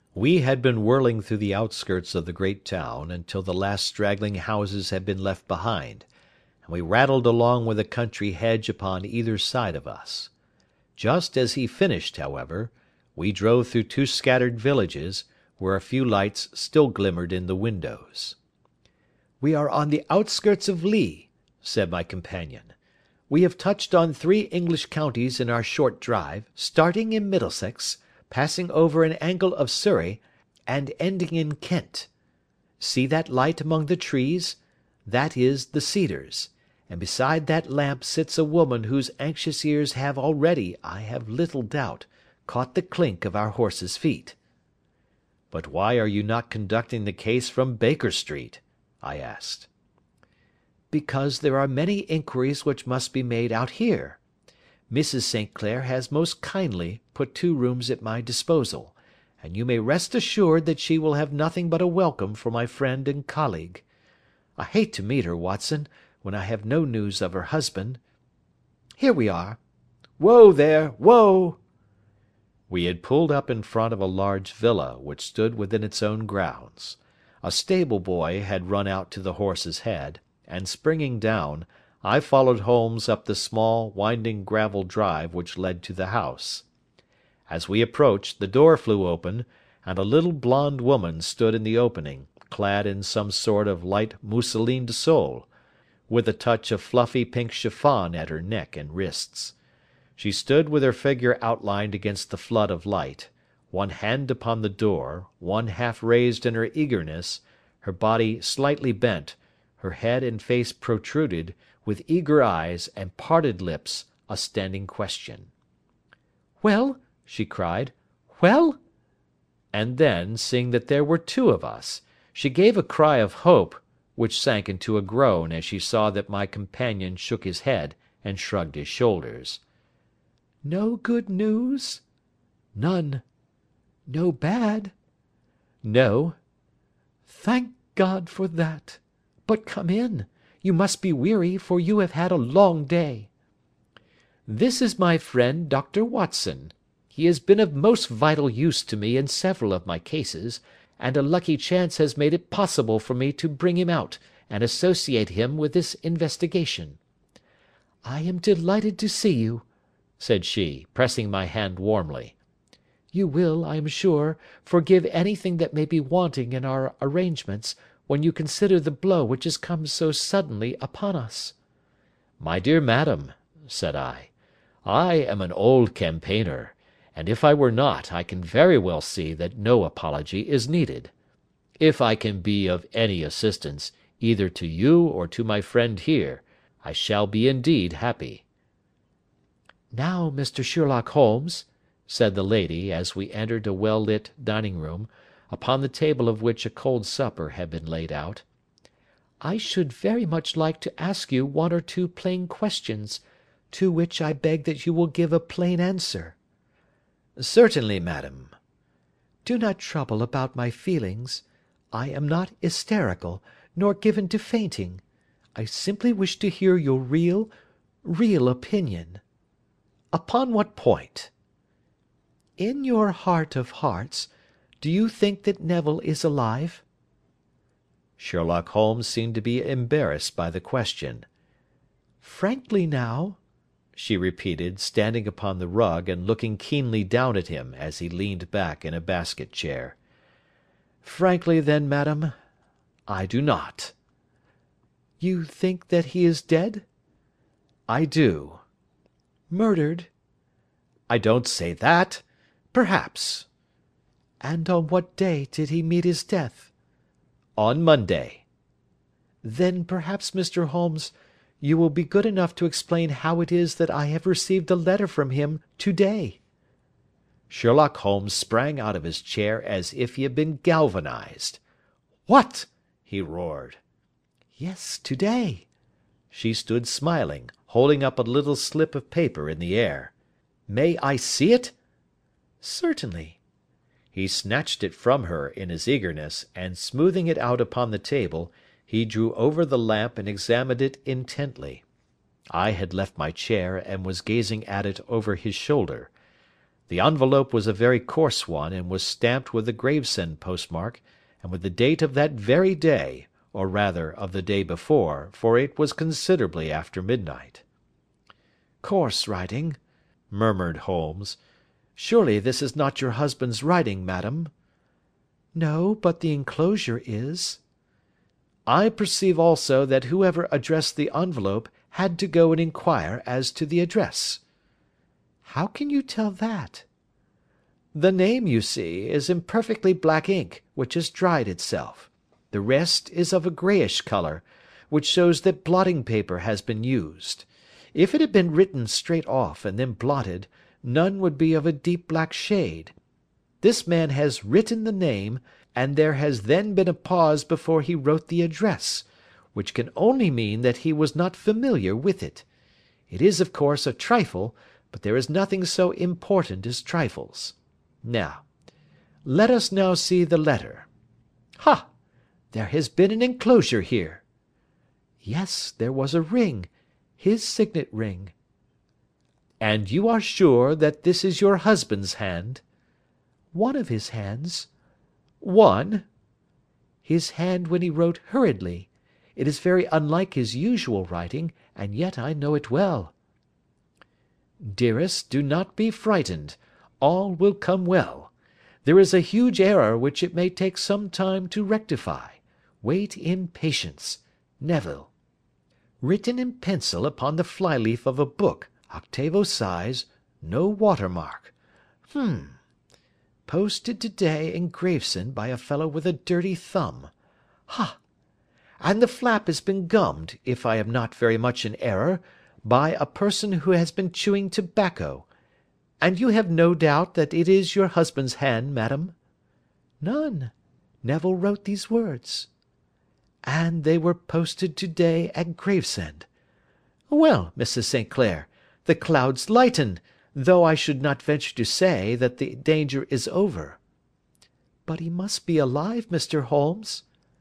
we had been whirling through the outskirts of the great town until the last straggling houses had been left behind, and we rattled along with a country hedge upon either side of us. Just as he finished, however, we drove through two scattered villages, where a few lights still glimmered in the windows. "We are on the outskirts of Lee," said my companion. We have touched on three English counties in our short drive, starting in Middlesex, passing over an angle of Surrey, and ending in Kent. See that light among the trees? That is the Cedars, and beside that lamp sits a woman whose anxious ears have already, I have little doubt, caught the clink of our horses' feet. "But why are you not conducting the case from Baker Street?" I asked because there are many inquiries which must be made out here. Mrs. St. Clair has most kindly put two rooms at my disposal, and you may rest assured that she will have nothing but a welcome for my friend and colleague. I hate to meet her, Watson, when I have no news of her husband. Here we are. Whoa, there! Whoa!" We had pulled up in front of a large villa which stood within its own grounds. A stable boy had run out to the horse's head and springing down, I followed Holmes up the small, winding gravel drive which led to the house. As we approached, the door flew open, and a little blonde woman stood in the opening, clad in some sort of light mousseline de soie, with a touch of fluffy pink chiffon at her neck and wrists. She stood with her figure outlined against the flood of light, one hand upon the door, one half raised in her eagerness, her body slightly bent, her head and face protruded, with eager eyes and parted lips, a standing question. "Well?" she cried. "Well?" And then, seeing that there were two of us, she gave a cry of hope, which sank into a groan as she saw that my companion shook his head and shrugged his shoulders. "No good news?" "None." "No bad?" "No." "Thank God for that. But come in. You must be weary, for you have had a long day. This is my friend Dr. Watson. He has been of most vital use to me in several of my cases, and a lucky chance has made it possible for me to bring him out, and associate him with this investigation. I am delighted to see you," said she, pressing my hand warmly. "You will, I am sure, forgive anything that may be wanting in our arrangements, when you consider the blow which has come so suddenly upon us." "My dear madam," said I, "I am an old campaigner, and if I were not I can very well see that no apology is needed. If I can be of any assistance, either to you or to my friend here, I shall be indeed happy." "Now, Mr. Sherlock Holmes," said the lady, as we entered a well lit dining room upon the table of which a cold supper had been laid out, "I should very much like to ask you one or two plain questions, to which I beg that you will give a plain answer." "Certainly, madam." "Do not trouble about my feelings. I am not hysterical, nor given to fainting. I simply wish to hear your real, real opinion." "Upon what point?" "In your heart of hearts. Do you think that Neville is alive?" Sherlock Holmes seemed to be embarrassed by the question. "Frankly now," she repeated, standing upon the rug and looking keenly down at him as he leaned back in a basket chair. "Frankly, then, madam, I do not." "You think that he is dead?" "I do." "Murdered?" "I don't say that. Perhaps. And on what day did he meet his death?" "On Monday." "Then perhaps, Mr. Holmes, you will be good enough to explain how it is that I have received a letter from him to day." Sherlock Holmes sprang out of his chair as if he had been galvanised. "What!" he roared. "Yes, to day." She stood smiling, holding up a little slip of paper in the air. "May I see it?" "Certainly. He snatched it from her in his eagerness, and smoothing it out upon the table, he drew over the lamp and examined it intently. I had left my chair, and was gazing at it over his shoulder. The envelope was a very coarse one, and was stamped with the Gravesend postmark, and with the date of that very day, or rather of the day before, for it was considerably after midnight. "Coarse writing," murmured Holmes. "Surely this is not your husband's writing, madam?" "No, but the enclosure is." "I perceive also that whoever addressed the envelope had to go and inquire as to the address." "How can you tell that?" "The name, you see, is in perfectly black ink, which has dried itself. The rest is of a greyish colour, which shows that blotting paper has been used. If it had been written straight off, and then blotted, none would be of a deep black shade. This man has written the name, and there has then been a pause before he wrote the address, which can only mean that he was not familiar with it. It is, of course, a trifle, but there is nothing so important as trifles. Now, let us now see the letter. Ha! There has been an enclosure here. Yes, there was a ring his signet ring." "And you are sure that this is your husband's hand?" "One of his hands." "One?" "His hand when he wrote hurriedly. It is very unlike his usual writing, and yet I know it well." "Dearest, do not be frightened. All will come well. There is a huge error which it may take some time to rectify. Wait in patience. Neville. Written in pencil upon the fly leaf of a book, octavo size, no watermark. Hum. Posted to day in Gravesend by a fellow with a dirty thumb. Ha! And the flap has been gummed, if I am not very much in error, by a person who has been chewing tobacco. And you have no doubt that it is your husband's hand, madam?" "None. Neville wrote these words." And they were posted to day at Gravesend. Well, Mrs. St. Clair, the clouds lighten, though I should not venture to say that the danger is over." "But he must be alive, Mr. Holmes."